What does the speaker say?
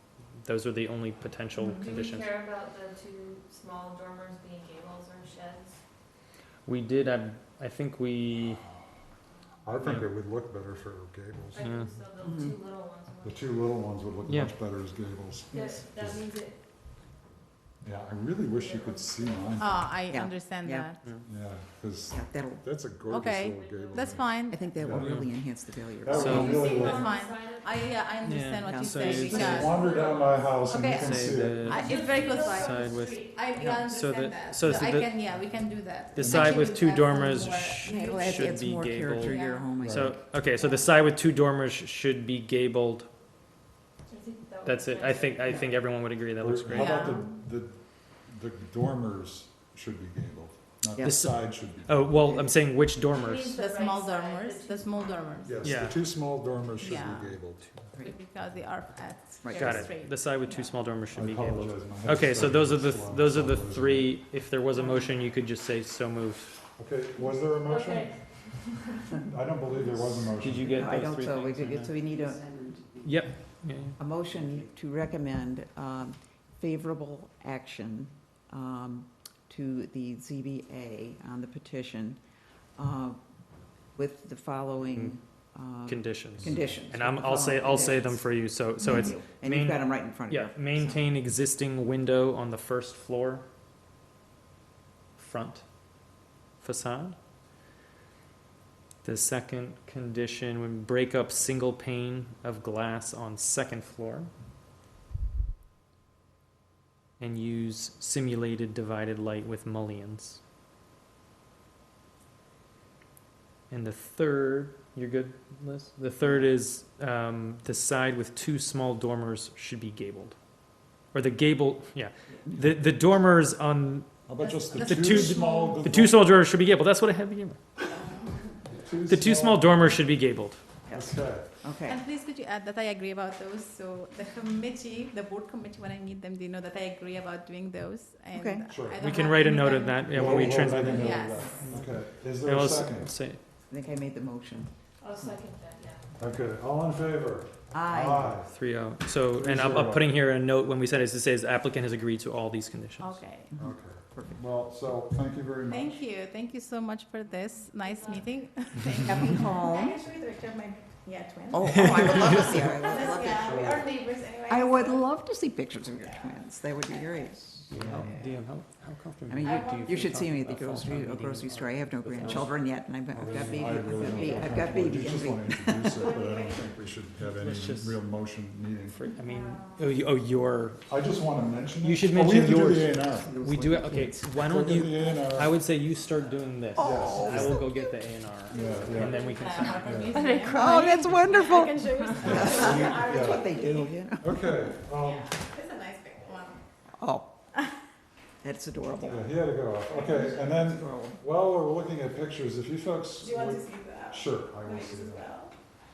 those are the only potential Mm-hmm. Do we conditions. care about the two small dormers being gables or sheds? We did, I, I think we, I think Yeah. it would look better for I gables. Yeah. think so, the Mm-hmm. two little ones. The would- two little ones would look Yeah. much better as gables. That, that means it, Yeah, I really wish you could see mine. Ah, I Yeah, understand yeah. that. Yeah, because Yeah, that'll, that's a gorgeous Okay, little gable. That's there. fine. I think that will Yeah. really enhance the value. That So- would really That's look. fine. Side of- I, yeah, I understand what Yeah. you So say you- Just because wander down my house and you Okay. can Say see it. the- I- it's very close by. Side with- I I Yeah. So the- understand that. so So the- I can, yeah, we can do that. the side with two Actually, that's dormers somewhere- sh- It'll add, Should adds be more character to gabled. your home. I so, think. okay, so the side with two dormers should be gabled. I think that would That's be it. I nice. think, I think everyone would agree. That looks Or great. How about Yeah. the, the, the dormers should be gabled, not Yeah. the side should be. Oh, well, I'm saying which Means dormers? The right small side, dormers, the the small dormers, Yes, Yeah. the two small dormers should Yeah. be gabled. because they are at Right. Got very it. straight. The side with two small dormers should I be gabled. apologize, my head's Okay, so starting those are to the, swell those are for the some reason. three, if there was a motion, you could just say so moved. Okay, was there a motion? Okay. I don't believe there was a motion. Did you get I those don't, three so we things? could, get- so we need a, Yep. Yeah, a motion to recommend, um, favorable action, um, to the ZBA on the petition, uh, with the following, uh, yeah. Hmm. Conditions. conditions. And I'm, I'll say, I'll say them for you, so, so it's, And you've main- got them right in front of you. yeah, maintain existing window on the first floor front facade. The second condition would break up single pane of glass on second floor. And use simulated divided light with mullions. And the third, you're good, Liz? The third is, um, the side with two small dormers should be gabled. Or the gable, yeah, the, the dormers on, How about just the The two two- small? the two small dormers should be gabled, that's what I have here. The two small dormers should be gabled. Yes, Okay, okay. And please could you add that I agree about those, so the committee, the board committee, when I meet them, they know that I agree about doing those and. Okay. I Sure. don't We can have write a any note time- of that, yeah, when we We'll- we'll trans. write a note of Yes. okay. Is Yeah, there we'll a s- second? say- I think I made the motion. I'll second that, yeah. Okay, all in favor? Aye. Three oh, so, Three and I'm, I'm zero. putting here a note when we send it, it says applicant has agreed to all these conditions. Okay. Okay, well, so, thank you very much. Thank you. Thank you so much for this. Nice meeting. Happy I home. can show you the picture of my, yeah, twin. Oh, oh, I would love to see her. I would love to- Yeah, we are neighbors anyway. I would so- love to see pictures of your twins. That would be great. DM, how, how I comfortable? mean, I you, want- you should see me at the grocery, uh, grocery store. I have no grandchildren yet, and I've I got I've got really- baby, I really I've don't got baby, feel comfortable. I've got baby You just want to introduce it, envy. but I don't think we should have any Let's just- real motion needing. For- I mean, oh, you, oh, your, I just want to mention it. You should Oh, mention We have to do the A and we do, it- okay, why R. don't We'll do you, the A and R. I would say you start doing this. Oh, I will go get the A and Yeah, R, yeah. and then we can. Yeah, sign. I'm Yeah. using it. Oh, that's I wonderful. can show you. That's what they do, you know? Okay, um, Yeah, It's a nice big one. Oh, that's adorable. yeah, he had to go off. Okay, and then, while we're looking at pictures, if you folks. Do you want to would- see that? Sure, I will Nice see as that. well.